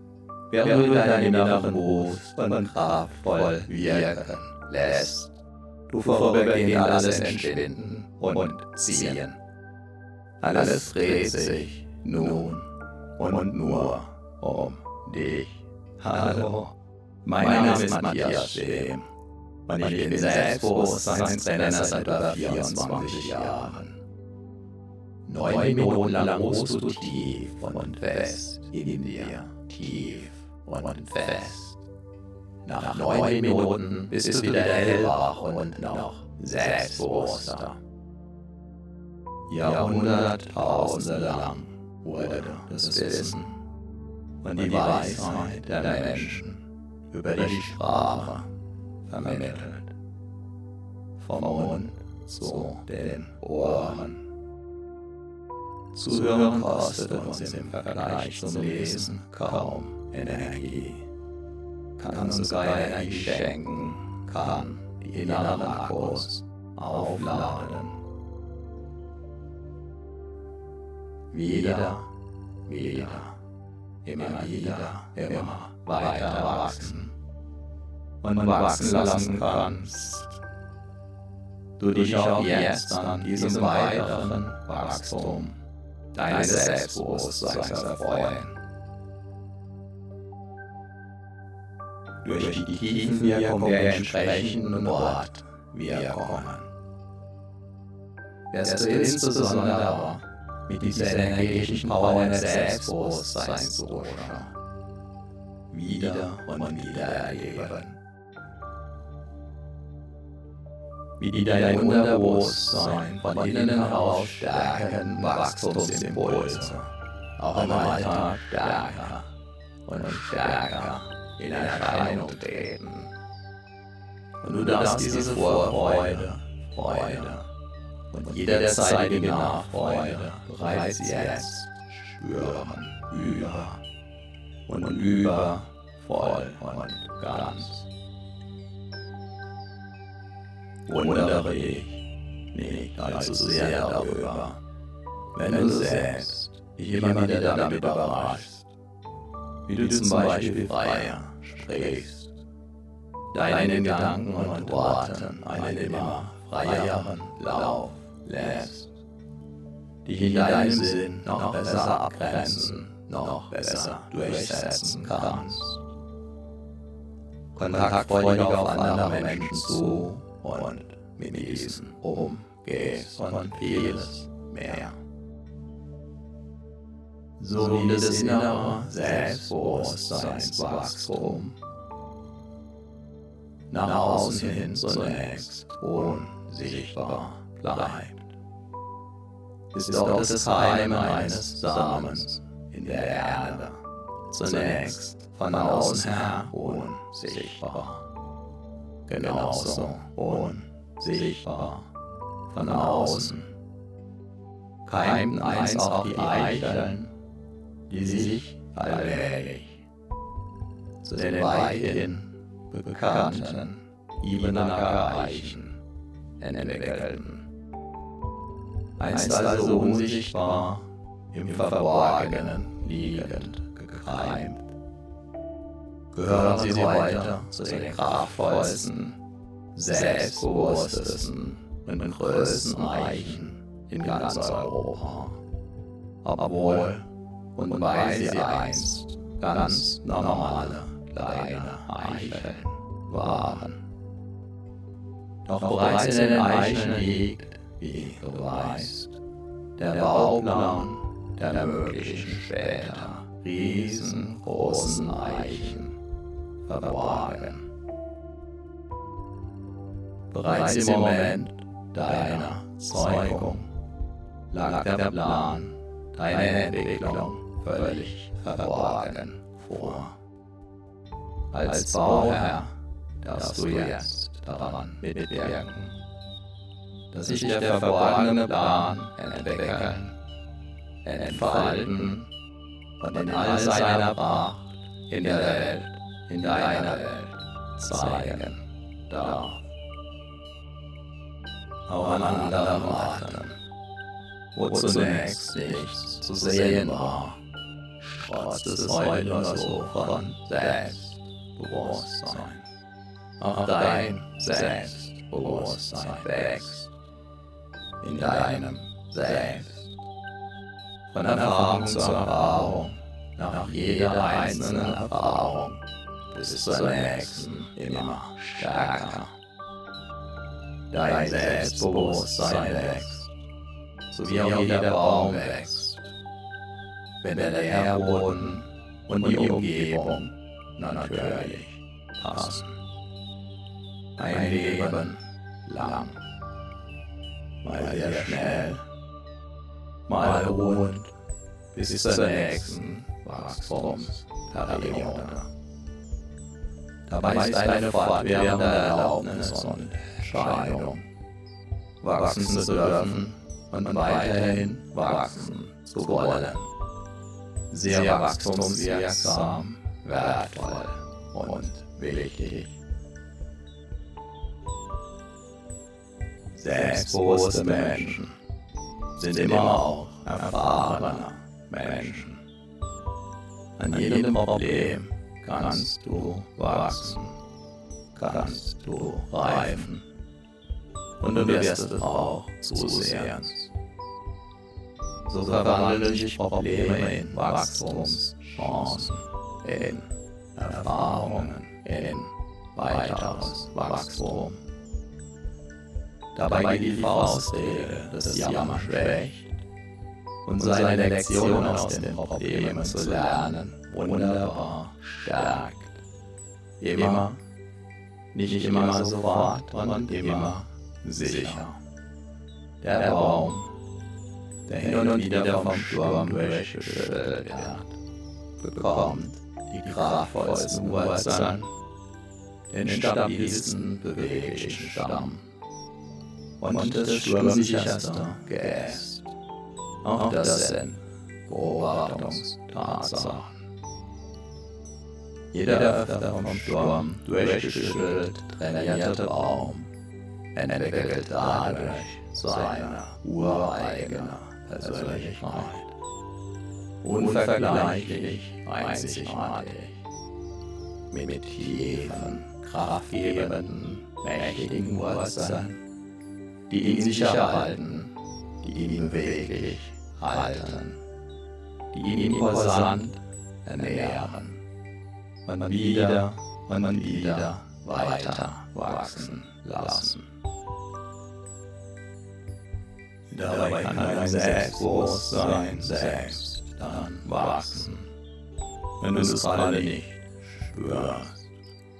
Während du deinen inneren Boost und kraftvoll wirken lässt, du vorübergehend alles entschwinden und ziehen. Alles dreht sich nun und nur um dich. Hallo, mein Name ist Matthias Schem und ich bin Selbstbewusstseinstrainer seit über 24 Jahren. Neun Minuten lang ruhst du tief und fest in dir, tief und fest. Nach neun Minuten bist du wieder hellwach und noch selbstbewusster. Jahrhunderttausende lang wurde das Wissen und die Weisheit der Menschen über die Sprache vermittelt. Vom Mund zu den Ohren. Zuhören kostet uns im Vergleich zum Lesen kaum Energie. Kann uns sogar Energie schenken, kann die inneren Akkus aufladen. Wieder, wieder, immer wieder, immer weiter wachsen und wachsen lassen kannst. Du dich auch jetzt an diesem weiteren Wachstum deines Selbstbewusstseins erfreuen. Durch die Tiefenwirkung der entsprechenden Wortwirkungen wirst du insbesondere mit dieser energetischen Power deines Selbstbewusstseins wieder und wieder erleben. wie dein Unterbewusstsein von innen heraus stärken Wachstumsimpulse, auch im Alltag stärker und stärker in Erscheinung treten. Und du darfst diese Vorfreude, Freude und jederzeitige Nachfreude bereits jetzt spüren, über und über, voll und ganz. wundere ich nicht allzu sehr darüber, wenn du selbst dich immer wieder damit überraschst, wie du zum Beispiel freier sprichst, deinen Gedanken und Worten einen immer freieren Lauf lässt, dich in deinem Sinn noch besser abgrenzen, noch besser durchsetzen kannst. Kontaktfreudig auf andere Menschen zu und mit diesen umgehst und vieles mehr. So wie das innere Selbstbewusstseinswachstum nach außen hin zunächst unsichtbar bleibt, ist auch das Heim eines Samens in der Erde zunächst von außen her unsichtbar genauso unsichtbar von außen. Keimten einst auch die Eicheln, die sich allmählich zu den weithin bekannten Ibenacker Eichen entwickelten. Einst also unsichtbar im Verborgenen liegend gekreimt gehören sie heute zu den kraftvollsten, selbstbewusstesten und größten Eichen in ganz Europa. Obwohl und weil sie einst ganz normale kleine Eicheln waren. Doch bereits in den Eicheln liegt, wie du weißt, der Bauplan der möglichen später riesengroßen Eichen verborgen. Bereits im Moment deiner Zeugung lag der Plan deiner Entwicklung völlig verborgen vor. Als Bauherr darfst du jetzt daran mitwirken, dass sich der verborgene Plan entwickeln, entfalten und in all seiner Pracht in der Welt in deiner Welt zeigen darf. Auch an anderen Orten, wo zunächst nichts zu sehen war, trotz des heute nur so von Selbstbewusstsein. Auch dein Selbstbewusstsein wächst in deinem Selbst. Von Erfahrung zu Erfahrung, nach jeder einzelnen Erfahrung, bis zur nächsten immer stärker. Dein Selbstbewusstsein wächst, so wie auch jeder Baum wächst. Wenn der Nährboden und die Umgebung natürlich passen. Ein Leben lang mal sehr schnell, mal ruhend, bis zur nächsten Wachstumsperiode. Dabei ist eine fortwährende Erlaubnis und Entscheidung, wachsen zu dürfen und weiterhin wachsen zu wollen. Sehr wachstumswirksam, wertvoll und wichtig. Selbstbewusste Menschen sind immer auch erfahrene Menschen. An jedem Problem kannst du wachsen, kannst du reifen und du wirst es auch zusehends. So verwandeln sich Probleme in Wachstumschancen, in Erfahrungen, in weiteres Wachstum. Dabei geht die Faustregel des Jammer schwächt und seine Lektion aus den Problemen zu lernen wunderbar stärkt. Immer, nicht immer sofort und immer sicher. Der Baum, der hin und wieder vom Sturm durchgeschüttelt wird, bekommt die kraftvollsten Wurzeln, den stabilsten beweglichen Stamm und das sturmsicherste Geäst. Auch das sind Beobachtungstatsachen. Jeder öfter vom Sturm durchgeschüttelt trainierte Baum entwickelt dadurch seine ureigene Persönlichkeit. Unvergleichlich einzigartig. Mit tiefen, kraftgebenden, mächtigen Wurzeln die ihn sicher halten, die ihn beweglich halten, die ihn imposant ernähren und wieder und wieder weiter wachsen lassen. Dabei kann dein Selbstbewusstsein selbst dann wachsen, wenn du es gerade nicht spürst.